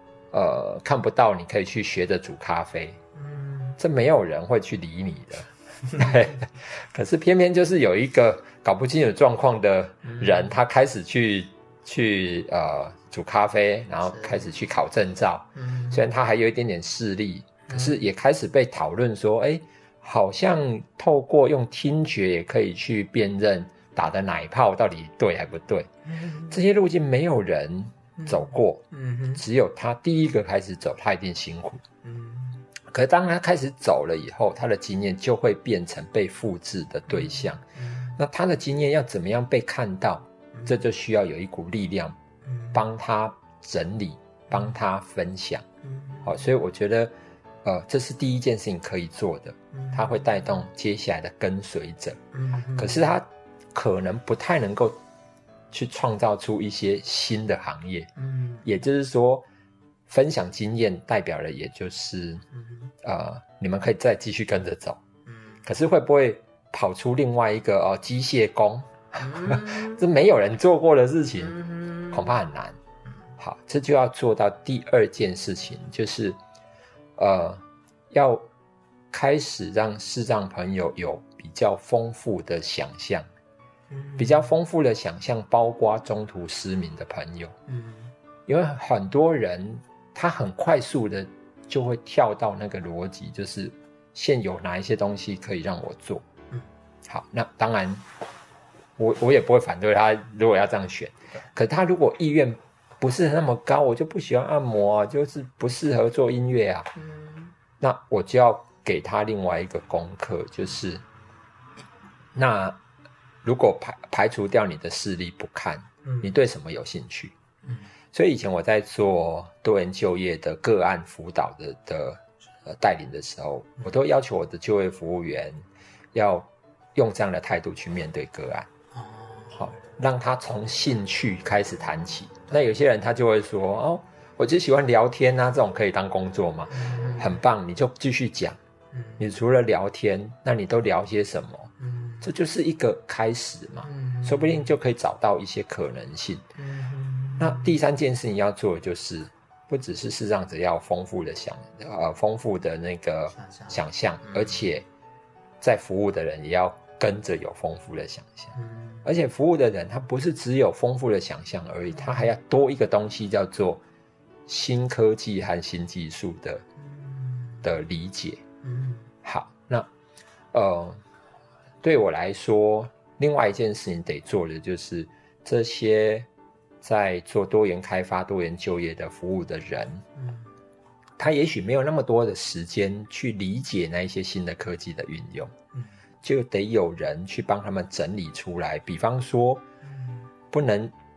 呃，看不到你可以去学着煮咖啡，嗯这没有人会去理你的。对，可是偏偏就是有一个搞不清楚状况的人，嗯他开始去去呃煮咖啡，然后是开始去考证照，嗯，虽然他还有一点点视力，嗯可是也开始被讨论说，哎、好像透过用听觉也可以去辨认打的奶泡到底对还不对。嗯这些路径没有人走过，嗯哼只有他第一个开始走，他一定辛苦。嗯可是当他开始走了以后，他的经验就会变成被复制的对象。嗯那他的经验要怎么样被看到？嗯这就需要有一股力量嗯帮他整理，帮他分享。嗯好，所以我觉得，呃，这是第一件事情可以做的，嗯它会带动接下来的跟随者。嗯哼可是它可能不太能够去创造出一些新的行业，嗯也就是说，分享经验代表了，也就是嗯呃，你们可以再继续跟着走。嗯可是会不会跑出另外一个哦，机械工，嗯这没有人做过的事情，嗯恐怕很难。好，这就要做到第二件事情，就是呃，要开始让视障朋友有比较丰富的想象，嗯比较丰富的想象包括中途失明的朋友，嗯因为很多人他很快速的就会跳到那个逻辑，就是现有哪一些东西可以让我做。嗯，好，那当然我我也不会反对他，如果要这样选对，可他如果意愿不是那么高，我就不喜欢按摩啊，就是不适合做音乐啊，嗯那我就要给他另外一个功课，就是那如果排排除掉你的视力不看，嗯你对什么有兴趣？嗯所以以前我在做多元就业的个案辅导的的呃带领的时候，我都要求我的就业服务员要用这样的态度去面对个案，哦好、让他从兴趣开始谈起。那有些人他就会说：“哦，我就喜欢聊天啊，这种可以当工作吗？”嗯很棒，你就继续讲。嗯你除了聊天，那你都聊些什么？嗯这就是一个开始嘛，嗯说不定就可以找到一些可能性。嗯那第三件事情要做的就是，不只是视障者要有丰富的想呃丰富的那个想象想象嗯，而且在服务的人也要跟着有丰富的想象。嗯而且服务的人他不是只有丰富的想象而已，他还要多一个东西叫做新科技和新技术的嗯的理解。嗯好，那呃，对我来说，另外一件事情得做的就是，这些在做多元开发、多元就业的服务的人，嗯他也许没有那么多的时间去理解那一些新的科技的运用，嗯就得有人去帮他们整理出来。比方说，嗯不能